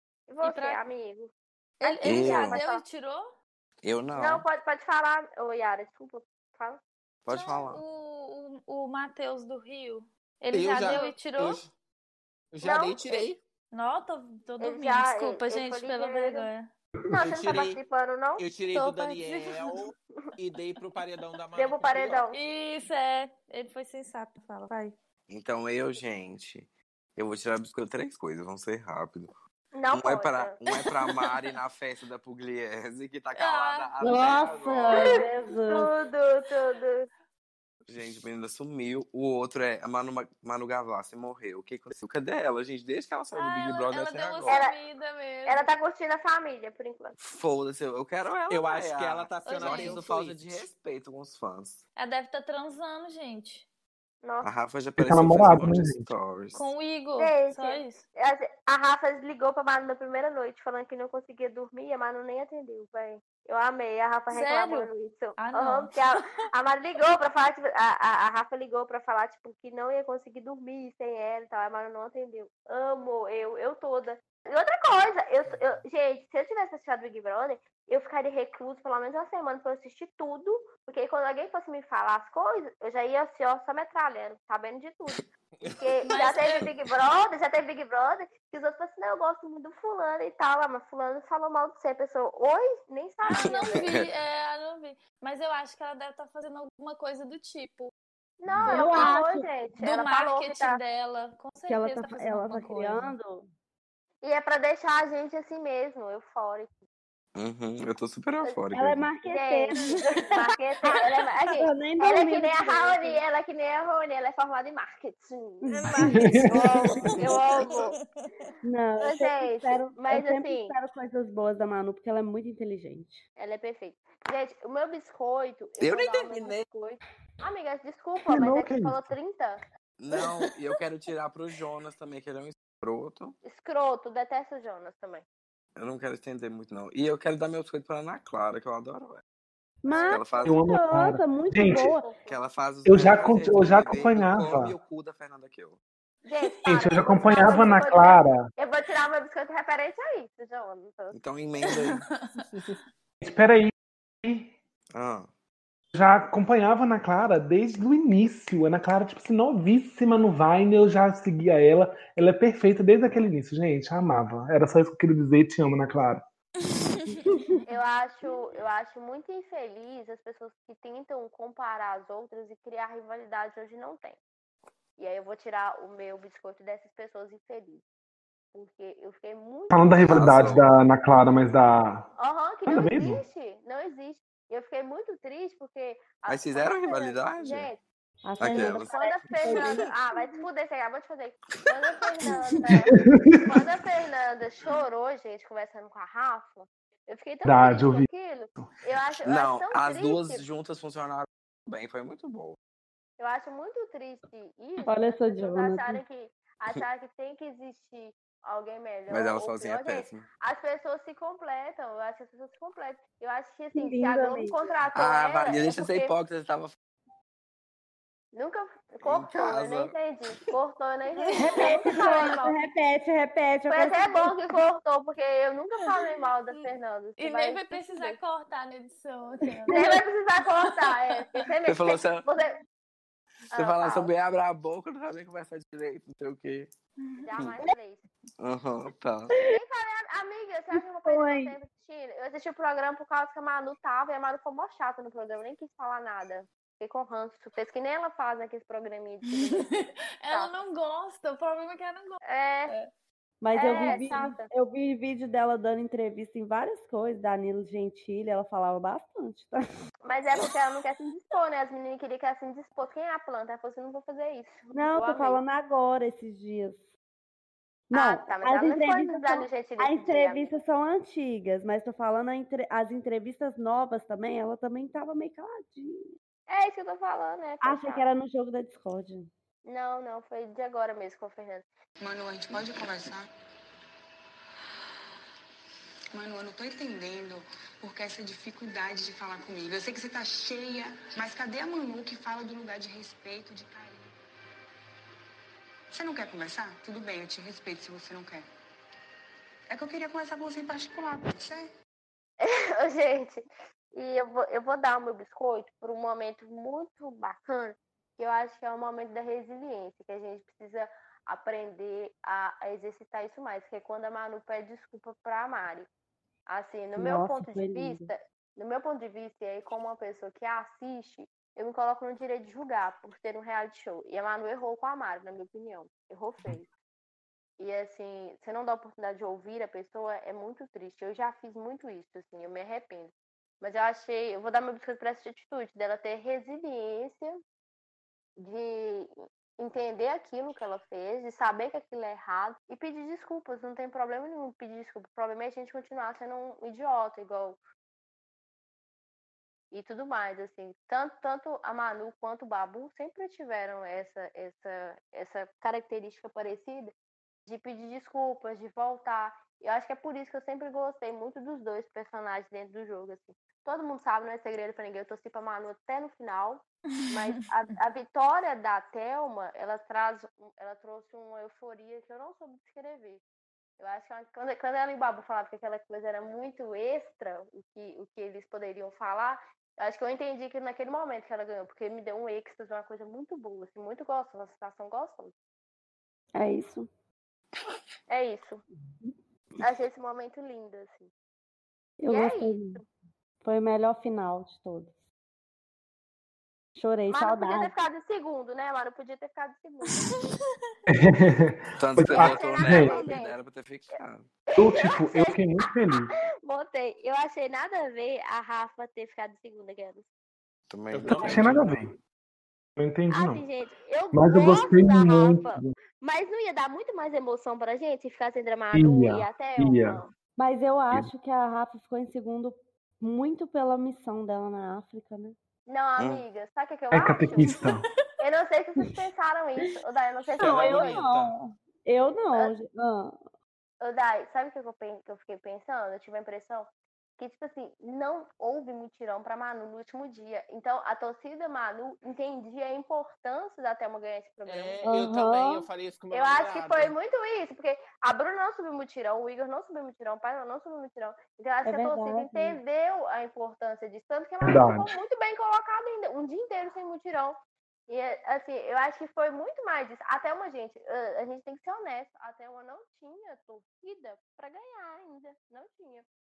E você, pra- amigo? Ele, tipo ele Eu? já Pode deu tá. falar. tirou? Eu não. Não, pode, pode falar, ô Yara, desculpa, fala. Pode falar. O, o, o Matheus do Rio. Ele Eu já, já- deu e tirou? eu- eu já Não, dei e tirei. Não, tô, tô Ele dormindo. já- Desculpa, ele- ele gente, foi pela ligeiro. vergonha. Não, você não tá participando, não? Eu tirei Tô do Daniel participando. e dei pro paredão da Manu. Deu pro com o Prior. paredão. Isso, é. Ele foi sensato, fala. Vai. Então eu, gente, eu vou tirar biscoito três coisas, vão ser rápido. Não um é pode. pra, um é pra Mari na festa da Pugliese, que tá calada até Nossa, agora. Jesus. Tudo, tudo. Gente, a menina sumiu. O outro é a Manu, Ma- Manu Gavassi morreu. O que aconteceu? Cadê ela, gente? Desde que ela saiu Ah, do Big Brother até agora. Ela, ela tá curtindo a família, por enquanto. Foda-se, eu eu quero ela. Eu acho véia. que ela tá sendo Eu a acho Taylor isso falta Swift. de respeito com os fãs. Ela deve estar transando, gente. A Nossa. Rafa já Fica apareceu fez um namorado, monte né, de gente? stories. Com o Igor, Gente, só isso. essa- a Rafa ligou pra Manu na primeira noite, falando que não conseguia dormir, e a Manu nem atendeu, véi. Eu amei a Rafa Sério? reclamando isso. Ah, Aham, não. porque a, a Manu ligou pra falar, tipo, a, a, a Rafa ligou pra falar, tipo, que não ia conseguir dormir sem ela e tal. A Manu não atendeu. Amo, eu, eu toda. E outra coisa, eu, eu- gente, se eu tivesse assistido Big Brother, eu ficaria recluso pelo menos uma semana pra eu assistir tudo, porque aí quando alguém fosse me falar as coisas, eu já ia assim, ó, só metralhando, sabendo de tudo. Porque já Mas teve eu- Big Brother, já teve Big Brother, que os outros falam assim, não, eu gosto muito do fulano e tal, ah, mas fulano falou mal de você. A pessoa, oi? Nem Ah, é." sabia. tá Vi, é, eu não vi. Mas eu acho que ela deve estar fazendo alguma coisa do tipo. Não, Eu ela falou, acho. gente. Do ela falou que marketing tá... dela. Com Que ela certeza tá- tá fazendo ela tá alguma coisa. criando. E é pra deixar a gente assim mesmo, eufórico. Uhum, eu tô super eufórica. Ela é aqui. marqueteira. Gente, marqueteira. Ela é, ma- aqui, Eu nem ela é dormi assim. que nem a direito. Raoni, ela é que nem a Rony, ela é formada em marketing. É Eu amo. Não, eu Mas, sempre, gente, espero, mas eu sempre assim- espero coisas boas da Manu, porque ela é muito inteligente. Ela é perfeita. Gente, o meu biscoito. Eu vou nem dar o meu terminei. biscoito. Amiga, desculpa, mas Não, é que que você falou 30. Não, e eu quero tirar pro Jonas também, que ele é um escroto. Escroto, detesto o Jonas também. Eu não quero estender muito, não. E eu quero dar meu biscoito pra Ana Clara, que eu adoro ela. Mas, ela faz- eu amo a Clara. nossa, muito Gente, boa. Que ela faz os Eu já dois acom- jeitos eu já de beber e acompanhava. Come o cu da Fernanda Kiel. Gente, Gente, para, eu já vou tirar acompanhava meu Ana biscoito- Clara. Eu vou tirar meu biscoito referente a isso, Jonas. Então emenda aí. Espera aí. Ah, Já acompanhava Ana Clara desde o início. Ana Clara, tipo assim, novíssima no Vine, eu já seguia ela. Ela é perfeita desde aquele início, gente. eu Amava. Era só isso que eu queria dizer. Te amo, Ana Clara. Eu acho, eu acho muito infeliz as pessoas que tentam comparar as outras e criar rivalidade onde não tem. E aí eu vou tirar o meu biscoito dessas pessoas infelizes. Porque eu fiquei muito. Falando da rivalidade Arrasou. da Ana Clara, mas da. Aham, que Nada não mesmo? existe. Não existe. E eu fiquei muito triste porque. a- Mas fizeram quando a Fernanda- rivalidade? Gente, A aquelas. quando a Fernanda. Ah, vai se fuder, você acabou de fazer. Quando a Fernanda. quando a Fernanda chorou, gente, conversando com a Rafa, eu fiquei tão Verdade, eu triste com aquilo. Eu acho, eu Não, acho tão as triste. duas juntas funcionaram bem, foi muito bom. Eu acho muito triste isso. Olha as essa tá? pessoas Jonathan. acharem que, acharem que tem que existir alguém melhor. Mas ela ou sozinha é pior. Gente, péssima. As pessoas se completam. Eu acho que as pessoas se completam. Eu acho que assim, se Linda, a Globo amiga. contratou Ah, ela. Maria, é deixa eu ser porque hipócrita, você tava Nunca cortou, eu nem casa. entendi. Cortou, eu nem entendi. Eu Repete, sempre falei É, Jonathan, mal. repete, repete. eu Foi até quero bom que cortou, porque eu nunca falei mal da Fernanda. Você E nem vai precisar cortar na edição. Aquela. Nem vai precisar cortar. É. Você falou assim, Você... Você Ah, fala fala. sobre abre a boca, não sabe nem conversar direito, não sei o quê. Jamais falei isso. Aham, tá. Nem falei, amiga, você acha que eu vou perder meu tempo assistindo? Eu assisti o programa por causa que a Manu tava e a Manu ficou mó chata no programa, nem quis falar nada. Fiquei com ranço. Fez que nem ela faz naqueles programinhos. de televisão. Ela não gosta, o problema é que ela não gosta. É. Mas eu, vi É, vídeo, chata. eu vi vídeo dela dando entrevista em várias coisas, Danilo Gentili, ela falava bastante, tá? Mas é porque ela não quer se indispor, né? As meninas queriam que ela se indispôs. Quem é a planta? Ela falou assim, não vou fazer isso. Não, Eu tô amei. falando agora, esses dias. Ah, Não, tá, mas as ela não foi entrevistas, usar do são, jeito as entrevistas são antigas, mas tô falando a entre- as entrevistas novas também, ela também tava meio caladinha. É isso que eu tô falando, né? Foi Achei chato. que era no jogo da Discord. Não, não, foi de agora mesmo com a Fernanda. Manu, a gente pode conversar? Manu, eu não tô entendendo por que essa dificuldade de falar comigo. Eu sei que você tá cheia, mas cadê a Manu que fala do lugar de respeito, de carinho? Você não quer conversar? Tudo bem, eu te respeito se você não quer. É que eu queria conversar com você em particular, pode ser? Ô, Gente, e eu vou, eu vou dar o meu biscoito por um momento muito bacana, que eu acho que é o momento da resiliência, que a gente precisa aprender a, a exercitar isso mais, que é quando a Manu pede desculpa pra Mari. Assim, no meu Nossa, ponto de foi lindo. vista, no meu ponto de vista, e aí como uma pessoa que assiste, eu me coloco no direito de julgar por ter um reality show. E a Manu errou com a Mari, na minha opinião. Errou feio. E assim, você não dá a oportunidade de ouvir a pessoa, é muito triste. Eu já fiz muito isso, assim, eu me arrependo. Mas eu achei, eu vou dar meu biscoito pra essa atitude, dela ter resiliência de entender aquilo que ela fez, de saber que aquilo é errado e pedir desculpas. Não tem problema nenhum pedir desculpa. O problema é a gente continuar sendo um idiota, igual. E tudo mais, assim. Tanto, tanto a Manu quanto o Babu sempre tiveram essa, essa, essa característica parecida de pedir desculpas, de voltar. Eu acho que é por isso que eu sempre gostei muito dos dois personagens dentro do jogo, assim. Todo mundo sabe, não é segredo pra ninguém. Eu torci pra Manu até no final. Mas a, a vitória da Thelma, ela traz, um- ela trouxe uma euforia que eu não soube descrever. Eu acho que ela- quando, quando ela e o Babu falavam que aquela coisa era muito extra, o que, o que eles poderiam falar, eu acho que eu entendi que naquele momento que ela ganhou, porque me deu um êxtase, uma coisa muito boa, assim, muito gostosa, uma sensação gostosa. É isso. É isso. Achei esse momento lindo, assim. Eu E é gostei. muito. Foi o melhor final de todos. Chorei, Mas não podia ter saudade. ficado em segundo, né, mano? Podia ter ficado em segundo. Tanto que você Ah, votou gente, nela, não era pra ter ficado. eu, tipo, eu fiquei muito feliz. Botei. Eu achei nada a ver a Rafa ter ficado em segundo, aquela. Também. Eu não achei nada a ver. Não entendi, Ah, não. gente, eu Mas eu gosto gostei da muito. Rafa. Mas não ia dar muito mais emoção pra gente se ficar entre a Manu e Ia, até ia. Mas eu acho que a Rafa ficou em segundo muito pela missão dela na África, né? Não, Hum. amiga, sabe o que, que eu É acho? catequista. Eu não sei se vocês pensaram isso. Ô, Dai, eu não sei se Não, vocês eu dois. não. Eu não. gente. Ah. Ô, Dai, sabe o que, que, eu pen- que eu fiquei pensando? Eu tive a impressão que, tipo assim, não houve mutirão pra Manu no último dia. Então, a torcida Manu entendia a importância da Thelma ganhar esse programa. É, eu também, eu falei isso com meu Eu acho que namorado. foi muito isso, porque a Bruna não subiu mutirão, o Igor não subiu mutirão, o Pai não subiu mutirão. Então, eu acho É que a torcida verdade. entendeu a importância disso, tanto que ela Verdade. ficou muito bem colocada ainda, um dia inteiro sem mutirão. E, assim, eu acho que foi muito mais isso. Até uma, gente, a- a gente tem que ser honesto, até uma não tinha torcida pra ganhar ainda, não tinha.